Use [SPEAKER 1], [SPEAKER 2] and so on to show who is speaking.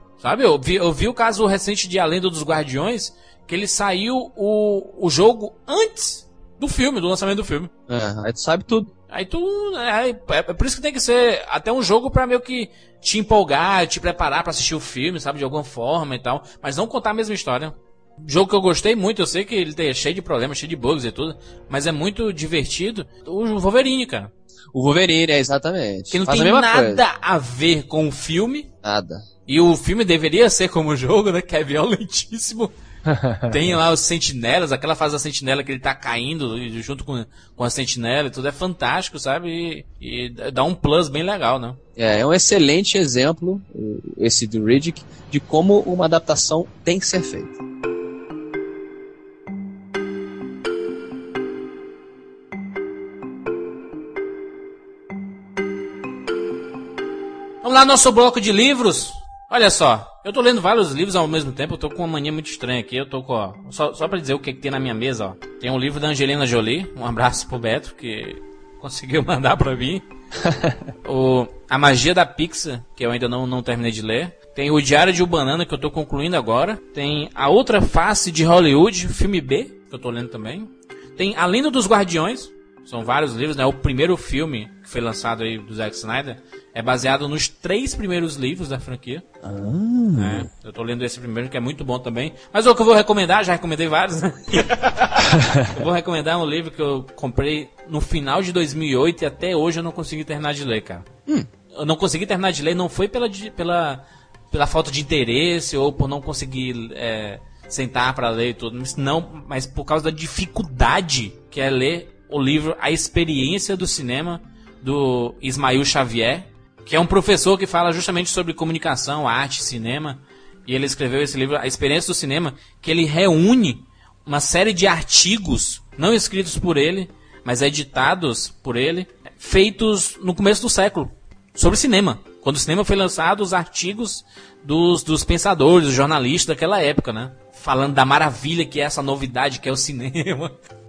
[SPEAKER 1] Sabe, eu vi, eu vi o caso recente de A Lenda dos Guardiões, que ele saiu o, o jogo antes do filme, do lançamento do filme.
[SPEAKER 2] É, aí tu sabe tudo.
[SPEAKER 1] Aí tu. É, é, é por isso que tem que ser até um jogo pra meio que te empolgar, te preparar pra assistir o filme, sabe, de alguma forma e tal. Mas não contar a mesma história. Jogo que eu gostei muito, eu sei que ele é cheio de problemas, cheio de bugs e tudo, mas é muito divertido. O Wolverine, cara.
[SPEAKER 2] O Wolverine, é exatamente.
[SPEAKER 1] Que não
[SPEAKER 2] Faz
[SPEAKER 1] tem
[SPEAKER 2] a
[SPEAKER 1] nada
[SPEAKER 2] coisa.
[SPEAKER 1] a ver com o filme.
[SPEAKER 2] Nada.
[SPEAKER 1] E o filme deveria ser como o jogo, né? Que é violentíssimo. Tem lá os sentinelas, aquela fase da sentinela que ele tá caindo junto com, com a sentinela e tudo. É fantástico, sabe? E, e dá um plus bem legal, né?
[SPEAKER 2] É, é um excelente exemplo, esse do Riddick, de como uma adaptação tem que ser feita.
[SPEAKER 1] Vamos lá, nosso bloco de livros. Olha só, eu tô lendo vários livros ao mesmo tempo, eu tô com uma mania muito estranha aqui. Eu tô com, ó, só, só pra dizer o que, que tem na minha mesa, ó. Tem um livro da Angelina Jolie, um abraço pro Beto, que conseguiu mandar pra mim. o A Magia da Pixar, que eu ainda não, não terminei de ler. Tem o Diário de Banana, que eu tô concluindo agora. Tem A Outra Face de Hollywood, filme B, que eu tô lendo também. Tem A Lenda dos Guardiões, são vários livros, né? O primeiro filme que foi lançado aí do Zack Snyder é baseado nos três primeiros livros da franquia. né? Eu tô lendo esse primeiro que é muito bom também. Mas o que eu vou recomendar, já recomendei vários, né? eu vou recomendar um livro que eu comprei no final de 2008 e até hoje eu não consegui terminar de ler, cara. Eu não consegui terminar de ler, não foi pela, pela, pela falta de interesse ou por não conseguir é, sentar para ler e tudo, não, mas por causa da dificuldade que é ler o livro A Experiência do Cinema do Ismael Xavier, que é um professor que fala justamente sobre comunicação, arte, cinema, e ele escreveu esse livro A Experiência do Cinema, que ele reúne uma série de artigos não escritos por ele, mas editados por ele, feitos no começo do século sobre cinema. Quando o cinema foi lançado, os artigos dos, dos pensadores, dos jornalistas daquela época, né? Falando da maravilha que é essa novidade que é o cinema.